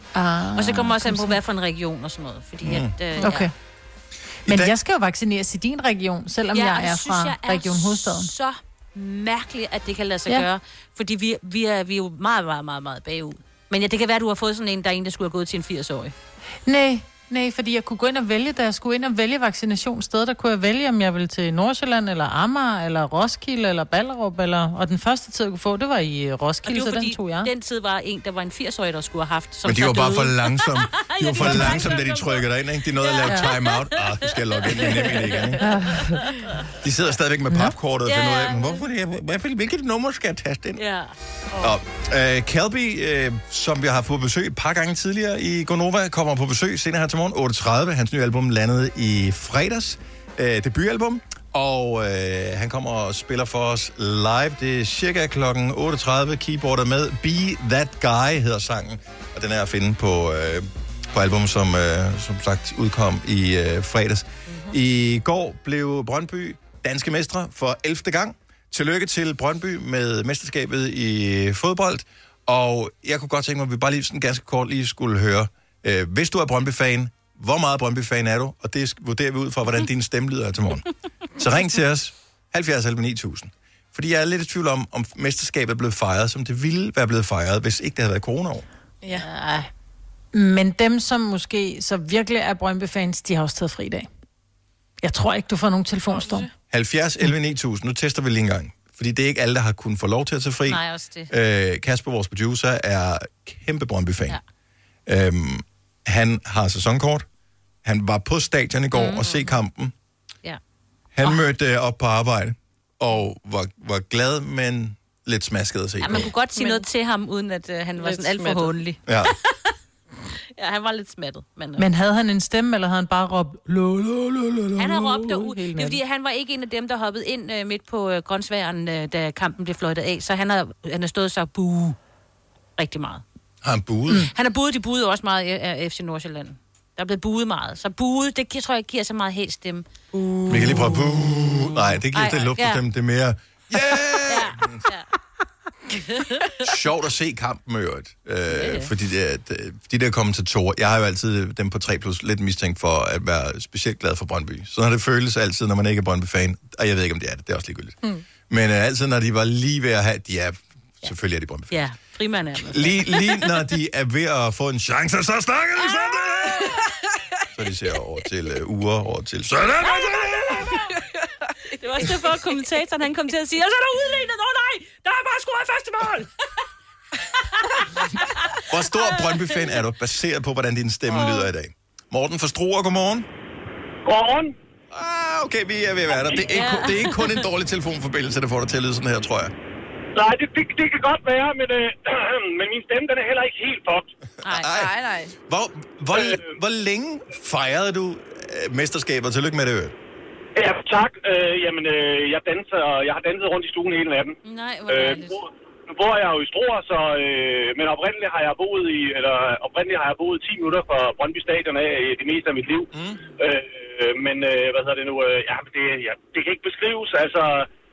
Ah, Og så kommer også an kom på, hvad for en region og sådan noget. Fordi Mm. mm. at, øh, Okay. ja. Men jeg skal jo vaccineres i din region, selvom Ja, ja, og jeg det er synes fra jeg er Region Hovedstaden. så mærkeligt, at det kan lade sig Ja. ja. gøre. Fordi vi, vi, er, vi er jo meget, meget, meget, meget bagud. Men ja, det kan være, at du har fået sådan en, der er en, der skulle have gået til en 80-årig. Nej, Nej, fordi jeg kunne gå ind og vælge, da jeg skulle ind og vælge vaccinationssted, der kunne jeg vælge, om jeg ville til Nordsjælland, eller Amager, eller Roskilde, eller Ballerup, eller... Og den første tid, jeg kunne få, det var i øh, Og Roskilde, det så var den fordi, tog jeg. den tid var en, der var en 80-årig, der skulle have haft. Som Men de så var bare døde. for langsomme. De Ja, var for var langsomme, da de trykkede dig ind. Ikke? De nåede at lave Ja. timeout. Ah, nu skal jeg logge ind i nemlig igen. Ikke? De sidder stadigvæk med papkortet og finder ud af, men hvorfor det, her- hvorfor- hvilket nummer skal jeg taste ind? Ja. Nå, øh, Calby, øh, som vi har haft på besøg et par gange tidligere i Gonova, kommer på besøg senere her til morgen. 8.30. Hans nye album landede i fredags. Øh, debutalbum. Og øh, han kommer og spiller for os live. Det er cirka klokken 8.30. Keyboardet med. Be That Guy hedder sangen. Og den er at finde på, øh, på album, som øh, som sagt udkom i øh, fredags. I går blev Brøndby danske mestre for 11. gang. Tillykke til Brøndby med mesterskabet i fodbold. Og jeg kunne godt tænke mig, at vi bare lige sådan ganske kort lige skulle høre, øh, hvis du er Brøndby-fan, hvor meget Brøndby-fan er du? Og det sk- vurderer vi ud fra, hvordan din stemme lyder til morgen. Så ring til os, 70 11 9000. Fordi jeg er lidt i tvivl om, om mesterskabet er blevet fejret, som det ville være blevet fejret, hvis ikke det havde været coronaår. Ja. Men dem, som måske så virkelig er Brøndby-fans, de har også taget fri i dag. Jeg tror ikke, du får nogen telefonstorm. 70 11 9000, nu tester vi lige en gang. Fordi det er ikke alle, der har kunnet få lov til at tage fri. Nej, også det. Øh, Kasper, vores producer, er kæmpe Brøndby-fan. Ja. Øhm, han har sæsonkort. Han var på stadion i går mm. og se kampen. Ja. Han oh. mødte øh, op på arbejde og var, var glad, men lidt smasket at se. ja, på. man kunne godt sige men... noget til ham, uden at øh, han var Lidt sådan alt for smattet. håndelig. Ja. Ja, han var lidt smattet. Men, øh, Men havde han en stemme, eller havde han bare råbt... Lo, lo, lo, lo, lo, Han har råbt lo, derud. hele Det er natten? fordi, han var ikke en af dem, der hoppede ind øh, midt på øh, grøntsværen, øh, da kampen blev fløjtet af. Så han har, han har stået så bue rigtig meget. Har han buet? Mm. Han har buet, de buede også meget af- af FC Nordsjælland. Der er blevet buet meget. Så buet, det gi- tror jeg ikke giver så meget helt stemme. Vi kan lige prøve buh. Nej, det giver Ej, det ej, luft ja. ja. dem. Det er mere ja. sjovt at se kampen i øvrigt. Øh, Fordi det, det, de der kommentatorer, jeg har jo altid dem på 3 plus lidt mistænkt for at være specielt glad for Brøndby. Sådan har det føles altid, når man ikke er Brøndby-fan. Og jeg ved ikke, om det er det. Det er også ligegyldigt. Hmm. Mm. Men øh, altid, når de var lige ved at have... De er, selvfølgelig er de Brøndby. ja, frimand er med. Lige, lige når de er ved at få en chance, så snakker Ah! de sådan der! Så de ser over til øh, uger, over til sådan. Det var også derfor, at kommentatoren han kom til at sige, og så er der udlignet, åh nej, der er bare scoret første mål. Hvor stor Brøndby-fan er du, baseret på, hvordan din stemme lyder i dag? Morten fra Struer, godmorgen. Godmorgen. Ah, okay, vi er ved at være der. Det er, ikke, Ja. det er ikke kun en dårlig telefonforbindelse, der får dig til at lyde sådan her, tror jeg. Nej, det, det, det kan godt være, men, øh, men min stemme, den er heller ikke helt fucked. Nej, nej, nej. Hvor, hvor, hvor længe fejrede du øh, mesterskabet? Tillykke med det, øvrigt. Ja, tak. Øh, jamen, øh, jeg danser, og jeg har danset rundt i stuen hele natten. Nej, hvor øh, nu bor- Nu bor jeg jo i Struer, så, øh, men oprindeligt har jeg boet i, eller oprindeligt har jeg boet 10 minutter fra Brøndby Stadion af øh, det meste af mit liv. Mm. Øh, øh, men øh, hvad hedder det nu? Øh, ja, men det, ja, det kan ikke beskrives. Altså,